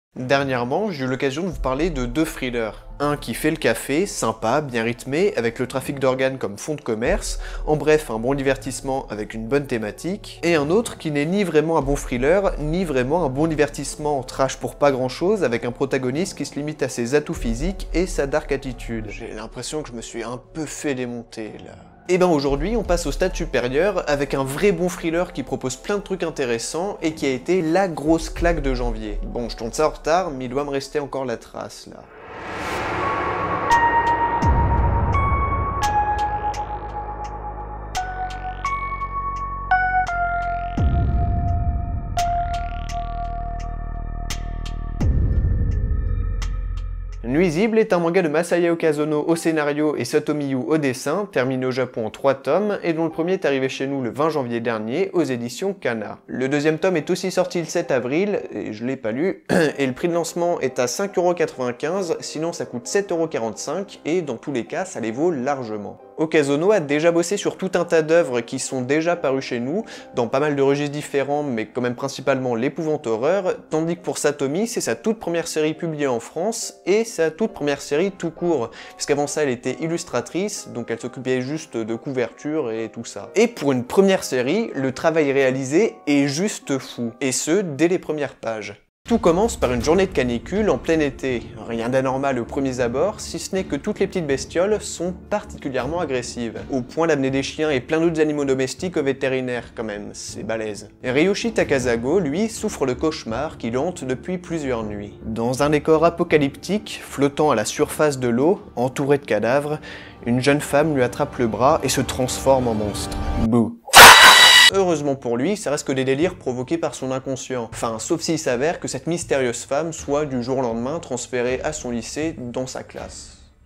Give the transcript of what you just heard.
Dernièrement, j'ai eu l'occasion de vous parler de deux thrillers. Un qui fait le café, sympa, bien rythmé, avec le trafic d'organes comme fond de commerce, en bref un bon divertissement avec une bonne thématique, et un autre qui n'est ni vraiment un bon thriller, ni vraiment un bon divertissement trash pour pas grand chose, avec un protagoniste qui se limite à ses atouts physiques et sa dark attitude. J'ai l'impression que je me suis un peu fait démonter là. Et ben aujourd'hui, on passe au stade supérieur avec un vrai bon thriller qui propose plein de trucs intéressants et qui a été la grosse claque de janvier. Bon, je tourne ça en retard, mais il doit me rester encore la trace là. Nuisible est un manga de Masaya Okazono au scénario et Satomiyu au dessin, terminé au Japon en 3 tomes, et dont le premier est arrivé chez nous le 20 janvier dernier aux éditions Kana. Le deuxième tome est aussi sorti le 7 avril, et je l'ai pas lu, et le prix de lancement est à 5,95€, sinon ça coûte 7,45€, et dans tous les cas ça les vaut largement. Okazono a déjà bossé sur tout un tas d'œuvres qui sont déjà parues chez nous, dans pas mal de registres différents, mais quand même principalement l'épouvante horreur, tandis que pour Satomi, c'est sa toute première série publiée en France, et sa toute première série tout court, puisqu'avant ça elle était illustratrice, donc elle s'occupait juste de couverture et tout ça. Et pour une première série, le travail réalisé est juste fou, et ce, dès les premières pages. Tout commence par une journée de canicule en plein été. Rien d'anormal aux premiers abords, si ce n'est que toutes les petites bestioles sont particulièrement agressives, au point d'amener des chiens et plein d'autres animaux domestiques au vétérinaire quand même, c'est balèze. Ryoshi Takazago, lui, souffre de cauchemars qui hante depuis plusieurs nuits. Dans un décor apocalyptique, flottant à la surface de l'eau, entouré de cadavres, une jeune femme lui attrape le bras et se transforme en monstre. Bouh. Heureusement pour lui, ça reste que des délires provoqués par son inconscient. Enfin, sauf s'il s'avère que cette mystérieuse femme soit du jour au lendemain transférée à son lycée dans sa classe.